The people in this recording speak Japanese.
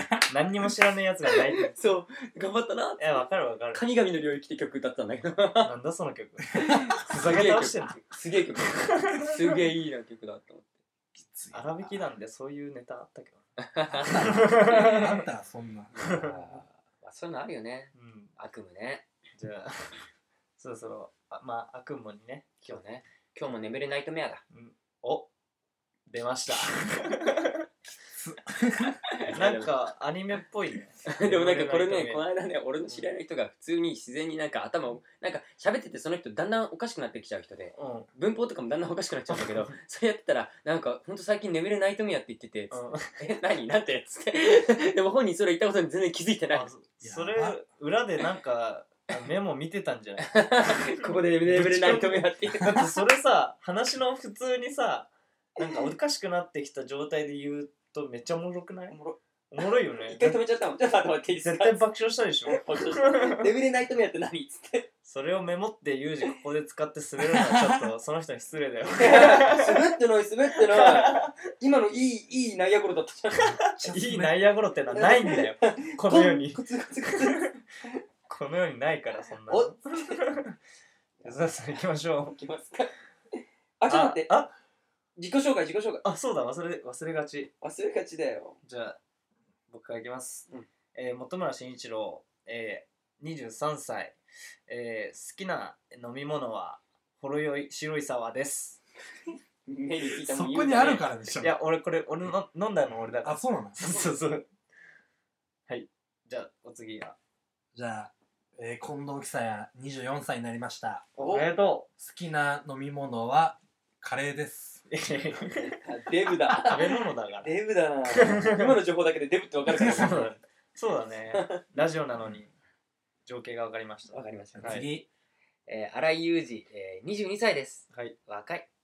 何にも知らないやつがない。いそう頑張ったなってや、わかるわかる。神々の領域って曲歌ってたんだけどなんだその曲。ふざけ倒してんの。 すげえ曲。すげえいいな曲だと思っ きついわ荒引きなんで、そういうネタあったけど。 あったそんなて。まあ、そういうのあるよね。うん。悪夢ね。じゃあ、そろそろ、あまあ、悪夢にね、今日ね。今日も眠れないとメアだ。お出ました。 なん、か、アニメっぽいね。でもなんかこれね、このの間ね、俺の知り合いの人が普通に自然になんか頭を、なんか喋っててその人だんだんおかしくなってきちゃう人で、うん。文法とかもだんだんおかしくなっちゃうんだけ ど、それやってたら、なんかほんと最近眠れないとメアって言ってて、うんえ、何なんてつって。でも本人それ言ったことに全然気づいてないあ。そそれ裏でなんかメモ見てたんじゃないここで眠れ眠れないとめやって だってそれさ話の普通にさなんかおかしくなってきた状態で言うとめっちゃおもろくないおもろおもろいよね 一回止めちゃったもんちょっと待って待っていいです絶か対爆笑したでしょ爆笑した眠れないとめやって何っつってそれをメモってユージここで使って滑るのはちょっとその人に失 礼だよ滑ってない滑 ってない今のいいいい内野ゴロだったじゃん いい内野ゴロってのはないんだよこの世にコツコツコツこの世にないからそんなおの 安田さん行きましょういきますかあちょっと待ってあ自己紹介自己紹介ああそうだ忘れ忘れがち忘れがちだよじゃあ僕からいきます、うんえー本村慎一郎、えー、23歳、えー好きな飲み物はほろ酔い白い沢です目に聞いたそもんこにあるらからでしょいや俺これ俺の飲んだの俺だかあらそうなのそうそうそうはいじゃあお次はじゃあ、えー、近藤貴也24歳になりましたおめでと好きな飲み物はカレーですう食デブ だべ物だか らデブだな今の情報だけでデブってわかるからそうだそうだねラジオなのに情景が分かりましたわかりましたはい次えー、新井裕二、えー、22歳です。はい。若い。